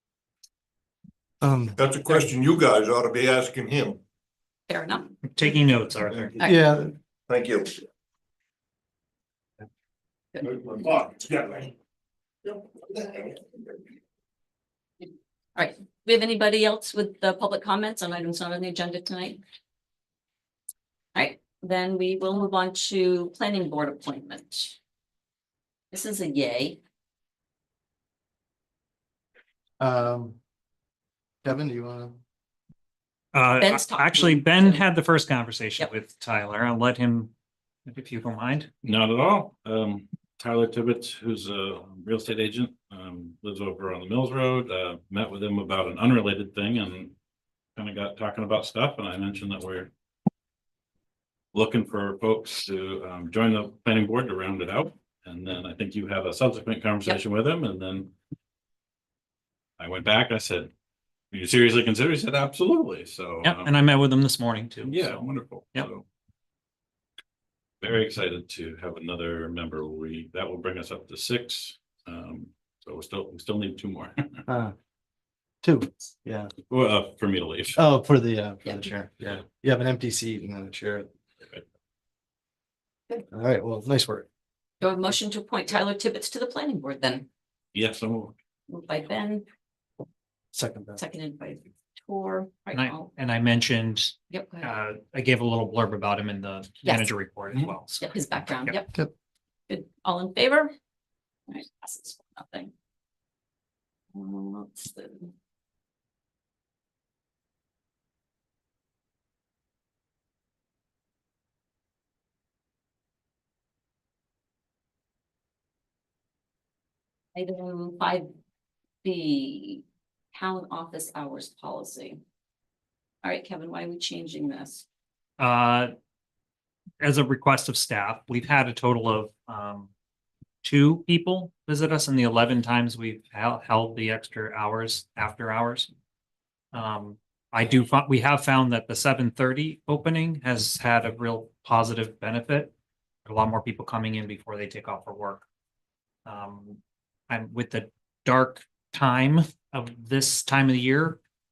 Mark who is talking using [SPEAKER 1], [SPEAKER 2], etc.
[SPEAKER 1] Um,
[SPEAKER 2] That's a question you guys ought to be asking him.
[SPEAKER 3] fair enough.
[SPEAKER 4] I'm Taking notes, Arthur.
[SPEAKER 3] All right.
[SPEAKER 1] yeah,
[SPEAKER 2] Thank you.
[SPEAKER 3] We have anybody else with the public comments on items not on the agenda tonight? All right, then we will move on to planning board appointment. This is a yay.
[SPEAKER 1] um. Kevin, do you wanna?
[SPEAKER 4] Uh,
[SPEAKER 3] Ben's talking.
[SPEAKER 4] actually, Ben had the first conversation
[SPEAKER 3] Yep.
[SPEAKER 4] with Tyler. I'll let him, if you don't mind.
[SPEAKER 5] Not at all. Um, Tyler Tibbetts, who's a real estate agent, um, lives over on the Mills Road, uh, met with him about an unrelated thing and kind of got talking about stuff and I mentioned that we're looking for folks to, um, join the planning board to round it out. And then I think you had a subsequent conversation with him and then I went back, I said, "Do you seriously consider? He said, absolutely. So.
[SPEAKER 4] Yep,
[SPEAKER 5] um,
[SPEAKER 4] and I met with him this morning too.
[SPEAKER 5] yeah,
[SPEAKER 4] so.
[SPEAKER 5] wonderful.
[SPEAKER 4] Yep.
[SPEAKER 5] So, Very excited to have another member. We, that will bring us up to six. Um, so we still, we still need two more,
[SPEAKER 1] Uh, two, yeah.
[SPEAKER 5] well, uh, for me to leave.
[SPEAKER 1] Oh, for the, uh, for
[SPEAKER 3] Yeah.
[SPEAKER 1] the chair, yeah. You have an empty seat and then a chair. All right, well, nice work.
[SPEAKER 3] Do I have a motion to appoint Tyler Tibbetts to the planning board then?
[SPEAKER 5] Yes, I'm,
[SPEAKER 3] Moved by Ben,
[SPEAKER 1] Second. best.
[SPEAKER 3] seconded by Tor. Right
[SPEAKER 4] And I,
[SPEAKER 3] all-
[SPEAKER 4] and I mentioned,
[SPEAKER 3] Yep, go ahead.
[SPEAKER 4] uh, I gave a little blurb about him in the
[SPEAKER 3] Yes.
[SPEAKER 4] manager report as
[SPEAKER 2] Mm-hmm.
[SPEAKER 5] Mhm.
[SPEAKER 4] well. so.
[SPEAKER 3] Yep, his background,
[SPEAKER 4] Yep.
[SPEAKER 3] yep.
[SPEAKER 1] Yep.
[SPEAKER 3] Good, all in favor? All right, passes for nothing. Um, let's see. Item five B, town office hours policy. All right, Kevin, why are we changing this?
[SPEAKER 4] uh, as a request of staff, we've had a total of, um, two people visit us and the eleven times we've held, held the extra hours, after hours. Um, I do, fi- we have found that the seven thirty opening has had a real positive benefit. A lot more people coming in before they take off for work. Um, I'm with the dark time of this time of the year.